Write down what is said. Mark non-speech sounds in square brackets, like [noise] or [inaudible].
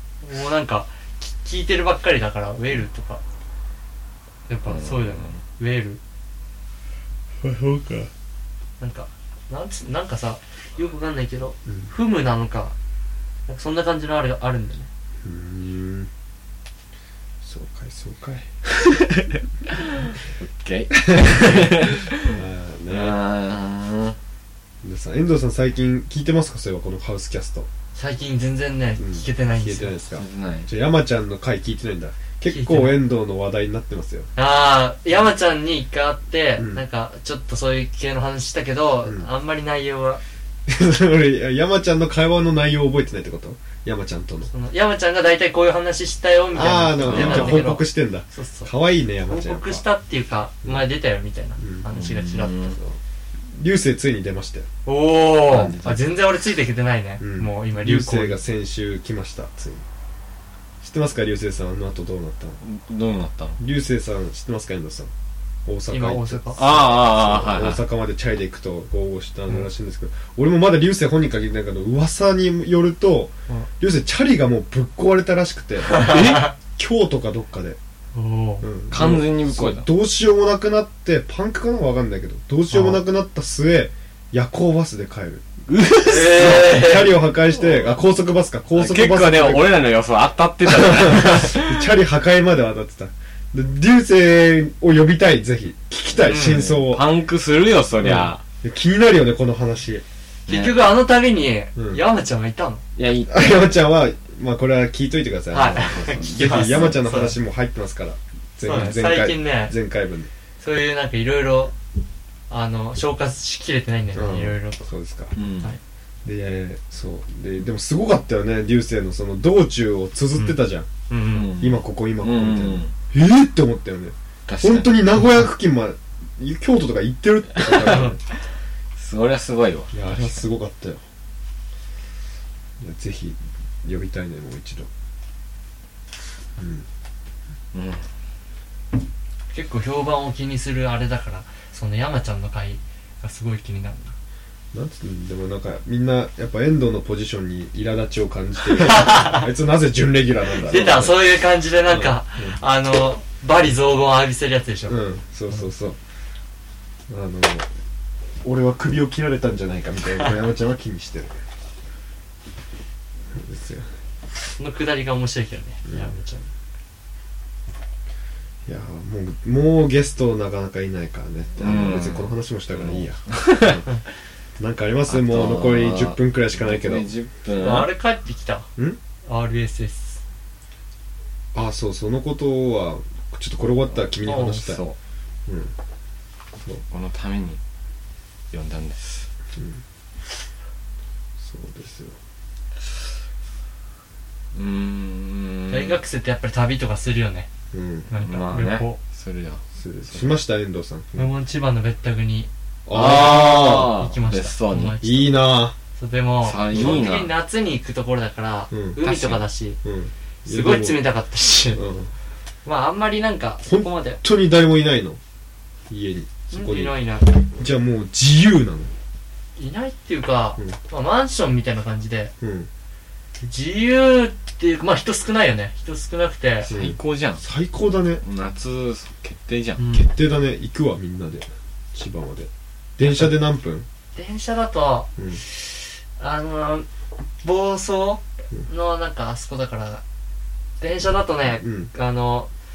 もうなんかき聞いてるばっかりだからウェルとかやっぱそうだよねウェルそうかなんか、なんつ、なんかさ、よくわかんないけど、うんフムなのか、なんかそんな感じのある、あるんだよね。うーんそうかいそうかいオッケーああねあでさ遠藤さん最近聞いてますかそういえばこのハウスキャスト最近全然ね、うん聞けてないんで消えすてなよいですか全然ないじゃあ山ちゃんの回聞いてないんだ結聞いて構ない遠藤の話題になってますよ [laughs] ああ山ちゃんに一回会って、うんなんかちょっとそういう系の話したけど、うんあんまり内容は俺山ちゃんの会話の内容覚えてないってこと山ちゃんとのその山ちゃんが大体こういう話したよみたいなああなるほど出じたんゃあだ報けど告してんだそうそう可愛いね山報ちゃんやっぱ告したっていうか前出たよみたいなうん話がちらっと、うん流星ついに出ましたよおなんでーあ全然俺ついていけてないね、うんもう今流流行星が先週来ましたついに知ってますか流星さんあの後どうなったのどうなったの流星さん知ってますか遠藤さん大阪今行大って阪ああああああはい大はい阪までチャイで行くと豪語したのらしいんですけど、俺もまだ流星本人限りないけど噂によると、うん流星チャリがもうぶっ壊れたらし [laughs] くて京都かどっかで、おおーうん完全にぶっ壊れたそうどうしようもなくなってパンクかなんか分かんないけどどうしようもなくなった末夜行バスで帰るえチャリを破壊してあ高速バスか高速バス結構ねで俺らの予想当たってたねチャリ破壊まで渡ってたで流星を呼びたいぜひ聞きたい真相を、パンクするよそりゃで気になるよねこの話結局あの旅にうん山ちゃんがいたの、いやいいあ山ちゃんは、まあ、これは聞いといてください。はいぜひ聞きます山ちゃんの話も入ってますから。前そうね前回最近ね前回分で。そういうなんかいろいろあの消化しきれてないんだよねいろいろとそうですか。うんはいで、そう。で、でもすごかったよね、流星のその道中を綴ってたじゃん。うんうんうん今ここ、今うここみたいな。んえーって思ったよね。確かに本当に名古屋付近まで、京都とか行ってるってことだよねそりゃすごいわいや、あれはすごかったよ。いやぜひ、呼びたいね、もう一度。うん。うん [laughs] 結構評判を気にするあれだからその山ちゃんの回がすごい気になるなんつうんでもなんかみんなやっぱ遠藤のポジションに苛立ちを感じ [laughs] てるあいつなぜ準レギュラーなんだろなう出たそういう感じでなんか、あのバリ雑言を浴びせるやつでしょ、うんそうそうそうあの俺は首を切られたんじゃないかみたい [laughs] な山ちゃんは気にしてるですよそのくだりが面白いけどね、うん山ちゃんいやもうもうゲストなかなかいないからねあのうん別にこの話もしたからいいやうん [laughs] なんかありますもう残り10分くらいしかないけど20分あれ帰ってきたん ?RSS あそうそのことはちょっとこれ終わったら君に話したいそううんこのために呼んだんですそうですようーん大学生ってやっぱり旅とかするよねうんなんかまあ旅ね行、それよしました遠藤さん俺も千葉の別宅にああ行きました別荘にこの前ちょっといいなそうでもさあいい基な本的に夏に行くところだから、うん海とかだしうんすごいや冷たかったし、でもうん本まああんまりなんかそこまで当に誰もいないの家にそこいにないいないじゃあもう自由なのいないっていうか、うんまあ、マンションみたいな感じでうん自由っていうかまあ人少ないよね人少なくて最高じゃん最高だね夏決定じゃん、うん決定だね行くわみんなで千葉まで電車で何分電車だとうんあのー房総のなんかあそこだから電車だとね、うんあの